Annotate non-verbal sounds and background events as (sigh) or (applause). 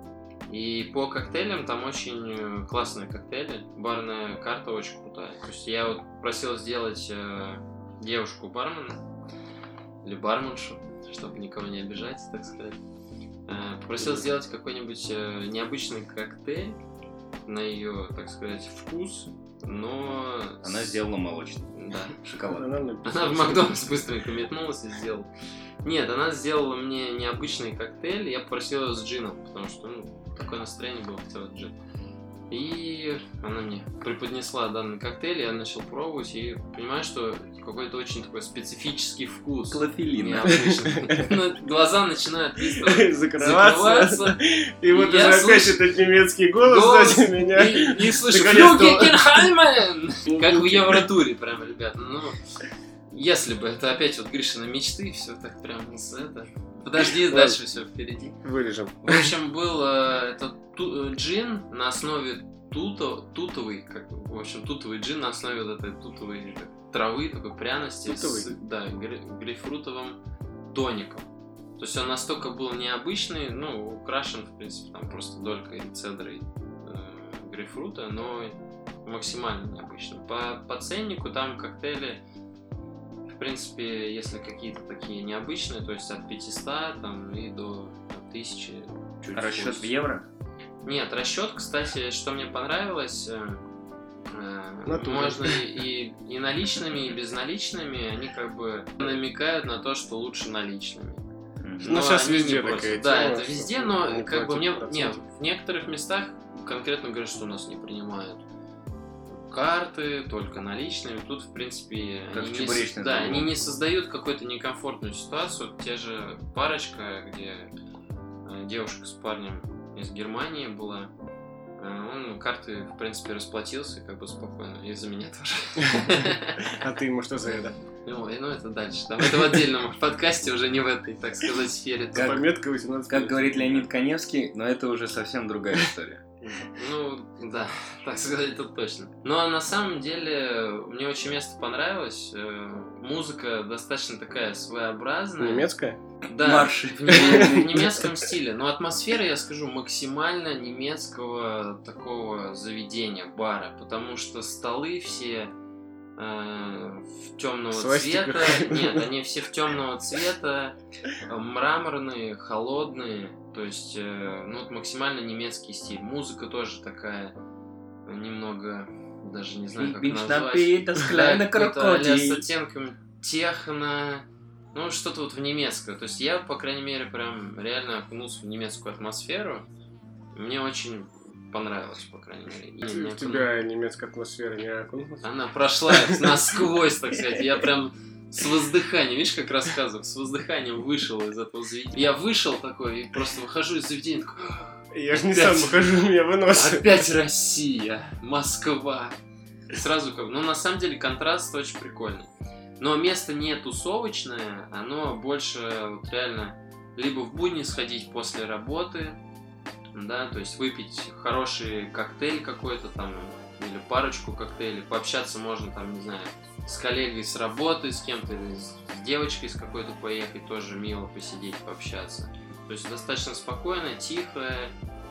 И по коктейлям там очень э, классные коктейли. Барная карта очень крутая. То есть я вот просил сделать э, девушку бармена или барменшу, чтобы никого не обижать, так сказать. Э, попросил сделать какой-нибудь э, необычный коктейль на ее, так сказать, вкус, но... Она сделала молочный. Да. Шоколад. Она написала. Она в Макдональдс быстренько метнулась и сделала. Нет, она сделала мне необычный коктейль. Я попросил ее с джином, потому что ну, такое настроение было, хотела джин. И она мне преподнесла данный коктейль, я начал пробовать и понимаю, что какой-то очень такой специфический вкус. Клофелин. Необычный. (laughs) Ну, Глаза начинают быстро Закрываться. закрываться. И вот И я уже опять слышу- этот немецкий голос Голос. сзади меня. И, и слышу Наконец-то. «Флюге Кирхальмен!» Как в Евротуре, прям, ребят. Ну, если бы это опять вот Гришина мечты, все так прям с это. Подожди, Ладно. дальше все впереди. Вырежем. В общем, был э, это ту- э, джин на основе туто, тутовый, как, в общем, тутовый джин на основе вот этой тутовой как, травы, такой пряности с Тутовый? да, гре- грейпфрутовым тоником. То есть он настолько был необычный, ну, украшен, в принципе, там просто долькой цедры и, э, грейпфрута, но максимально необычным. По, по ценнику там коктейли, в принципе, если какие-то такие необычные, то есть от 500 там, и до там, 1000. чуть Расчет в больше. евро? Нет, расчет, кстати, что мне понравилось, э, э, Натура. можно и, и наличными, и безналичными, они как бы намекают на то, что лучше наличными. Мгм. Ну, Но щас они везде не против. Ну, такая тема, Да, это что везде, не но как платят бы мне... процент. Не, в некоторых местах конкретно говорят, что у нас не принимают карты, только наличными. Тут, в принципе, Как они, в не, с- чебуречной да, завод. они не создают какую-то некомфортную ситуацию. Те же парочка, где э, девушка с парнем из Германии была, э, он карты, в принципе, расплатился как бы спокойно. И за меня (laughs) тоже. А ты ему что за это? Ну, и- ну, это дальше. Там это в отдельном (laughs) подкасте, уже не в этой, так сказать, сфере. Как- Пометка 18. Как говорит Леонид Коневский, но это уже совсем другая история. Ну, да, (laughs) так сказать, это точно. Но на самом деле мне очень место понравилось. Э, Музыка достаточно такая своеобразная. Немецкая? (laughs) Да, Марши. В, неме- в (laughs) немецком стиле. Но атмосфера, я скажу, максимально немецкого такого заведения, бара. Потому что столы все э, в темного Свастика. цвета. Нет, они все в темного цвета, э, мраморные, холодные. То есть, э, ну, вот максимально немецкий стиль. Музыка тоже такая э, немного, даже не знаю, как назвать. Да, какой-то а-ля с оттенком техно, ну что-то вот в немецкое. То есть я, по крайней мере, прям реально окунулся в немецкую атмосферу. Мне очень понравилось, по крайней мере. И Ты- мне У тебя немецкая атмосфера не окунулась? понравилось. Она прошла насквозь, так сказать. Я прям с воздыханием, видишь, как рассказывал, с воздыханием вышел из этого заведения. Я вышел такой и просто выхожу из заведения, такой, Я же не сам Опять. выхожу, у меня вынос. Опять Россия, Москва. И Сразу как... Ну, на самом деле, контраст очень прикольный. Но место не тусовочное, оно больше вот реально либо в будни сходить после работы, да, то есть выпить хороший коктейль какой-то там, или парочку коктейлей, пообщаться можно там, не знаю, с коллегой с работы, с кем-то, или с с девочкой с какой-то поехать, тоже мило посидеть, пообщаться. То есть достаточно спокойно, тихое,